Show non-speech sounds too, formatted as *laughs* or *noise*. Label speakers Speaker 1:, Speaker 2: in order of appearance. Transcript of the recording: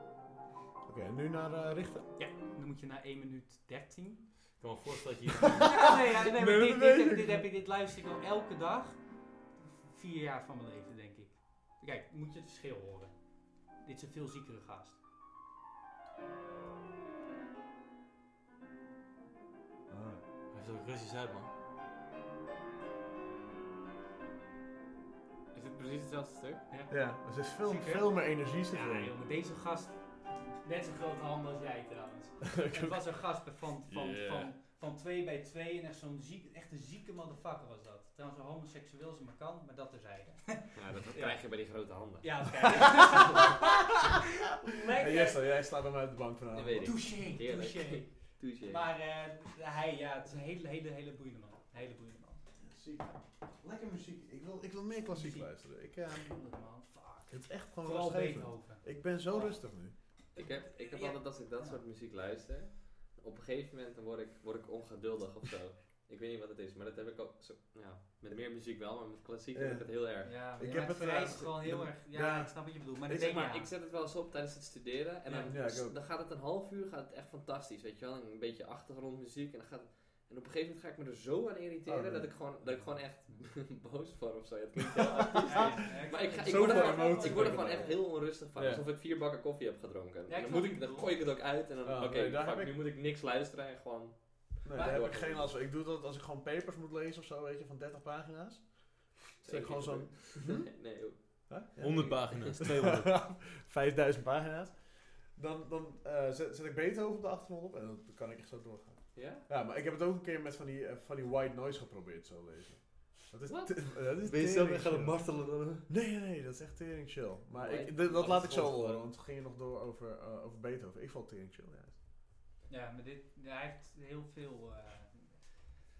Speaker 1: Oké, en nu naar eh, richten.
Speaker 2: Ja. Dan moet je naar 1 minuut 13.
Speaker 3: Ik kan me voorstellen dat
Speaker 2: *laughs*
Speaker 3: je...
Speaker 2: Ja, nee, ja, nee, maar
Speaker 1: Nee,
Speaker 2: dit,
Speaker 1: dat
Speaker 2: dit,
Speaker 1: weet
Speaker 2: heb,
Speaker 1: ik.
Speaker 2: dit, heb ik, dit luister ik al elke dag. Vier jaar van mijn leven, denk ik. Kijk, moet je het verschil horen. Dit is een veel ziekere gast.
Speaker 1: Oh.
Speaker 3: Hij heeft ook Russisch uit, man.
Speaker 4: Is het precies hetzelfde stuk?
Speaker 2: Ja,
Speaker 1: Ja, dus er is veel,
Speaker 2: Ziek, hè?
Speaker 1: veel meer energie zit
Speaker 2: ja
Speaker 1: erin.
Speaker 2: joh, maar deze gast... Net zo'n grote handen als jij
Speaker 1: *laughs*
Speaker 2: trouwens. Het was een gast bij- van, van,
Speaker 4: Yeah.
Speaker 2: van, van 2 bij 2 en echt zo'n ziek, echt een zieke motherfucker was dat. Trouwens, een homoseksueel is maar kan, maar dat terzijde.
Speaker 4: *laughs* Ja, dat krijg je bij die grote handen.
Speaker 2: Ja,
Speaker 1: *laughs*
Speaker 2: oké. *laughs*
Speaker 1: Hey,
Speaker 2: Lekker.
Speaker 1: Jester, jij staat bij mij uit de bank vanavond.
Speaker 4: Dat weet ik.
Speaker 2: Touché,
Speaker 4: Heerlijk.
Speaker 2: touché.
Speaker 4: Touché.
Speaker 2: Maar eh, hij, ja, het is een hele, hele, hele boeiende man. Een hele boeiende man.
Speaker 1: Ziek. Lekker muziek. Ik wil, ik wil meer klassiek
Speaker 2: Muziek.
Speaker 1: luisteren. Ik, eh,
Speaker 2: Boeiende man, fuck.
Speaker 1: het is echt gewoon
Speaker 2: Vooral
Speaker 1: rustgevend.
Speaker 2: Beethoven.
Speaker 1: Ik ben zo
Speaker 2: Oh.
Speaker 1: rustig nu.
Speaker 4: Ik heb, ik heb
Speaker 2: Ja.
Speaker 4: altijd als ik dat
Speaker 2: Ja.
Speaker 4: soort muziek luister, op een gegeven moment dan word ik, word ik ongeduldig of zo. ik weet niet wat het is, maar dat heb ik ook zo, nou, met meer muziek wel, maar met klassiek heb
Speaker 1: Ja.
Speaker 4: ik het heel erg.
Speaker 2: Ja,
Speaker 1: Ik heb
Speaker 2: ja,
Speaker 1: het
Speaker 2: het vereist
Speaker 1: laatst-
Speaker 2: gewoon heel
Speaker 1: de-
Speaker 2: erg. Ja,
Speaker 1: ja.
Speaker 2: ik snap wat je bedoelt. Maar dat
Speaker 1: Ik
Speaker 2: weet
Speaker 4: Zeg
Speaker 2: ik
Speaker 4: maar,
Speaker 2: ja.
Speaker 4: ik zet het wel eens op tijdens het studeren en dan,
Speaker 1: Ja, ik ook.
Speaker 4: dan gaat het een half uur, gaat het echt fantastisch, weet je wel. Een beetje achtergrondmuziek en dan gaat het- en op een gegeven moment ga ik me er zo aan irriteren
Speaker 1: Oh, nee.
Speaker 4: dat, ik gewoon, dat ik gewoon echt *laughs* boos word of zo. Dat klinkt heel artistisch. Maar ik, ga, ik,
Speaker 1: Zoveel
Speaker 4: word er gewoon,
Speaker 1: emotie
Speaker 4: ik word er
Speaker 1: erbij.
Speaker 4: gewoon echt heel onrustig van.
Speaker 1: Ja.
Speaker 4: Alsof ik vier bakken koffie heb gedronken. En
Speaker 2: Ja, ik
Speaker 4: dan,
Speaker 2: snap
Speaker 4: moet ik,
Speaker 2: wat je
Speaker 4: dan
Speaker 2: bedoelt.
Speaker 4: gooi ik het ook uit en dan,
Speaker 1: Ah,
Speaker 4: oké,
Speaker 1: nee, daar
Speaker 4: fuck,
Speaker 1: heb ik-
Speaker 4: nu moet ik niks luisteren en gewoon...
Speaker 1: Nee,
Speaker 2: Maar-
Speaker 1: daar heb ik geen last van. Ik doe dat als ik gewoon papers moet lezen of zo, weet je, van 30 pagina's. Zet ik gewoon zo'n...
Speaker 4: Nee, nee, joh.
Speaker 1: Huh? Ja. *laughs*
Speaker 3: 100 pagina's, 200.
Speaker 1: 5000 pagina's. Dan, dan eh, zet, zet ik Beethoven op de achtergrond op en dan kan ik echt zo doorgaan.
Speaker 4: Ja?
Speaker 1: Ja, maar ik heb het ook een keer met van die, eh, van die white noise geprobeerd zo lezen. Dat is,
Speaker 4: Wat?
Speaker 1: te- *laughs* dat is
Speaker 3: Ben je zelf
Speaker 1: tering
Speaker 3: echt gaan
Speaker 1: chill.
Speaker 3: martelen dan?
Speaker 1: Nee, nee, nee, dat is echt tering chill. Maar
Speaker 4: White
Speaker 1: ik, dat- dat
Speaker 4: noise
Speaker 1: laat ik zo
Speaker 4: gewoon.
Speaker 1: horen, want toen ging je nog door over, eh, over Beethoven. Ik vond tering chill, juist.
Speaker 2: Ja, maar dit, hij heeft heel veel. eh,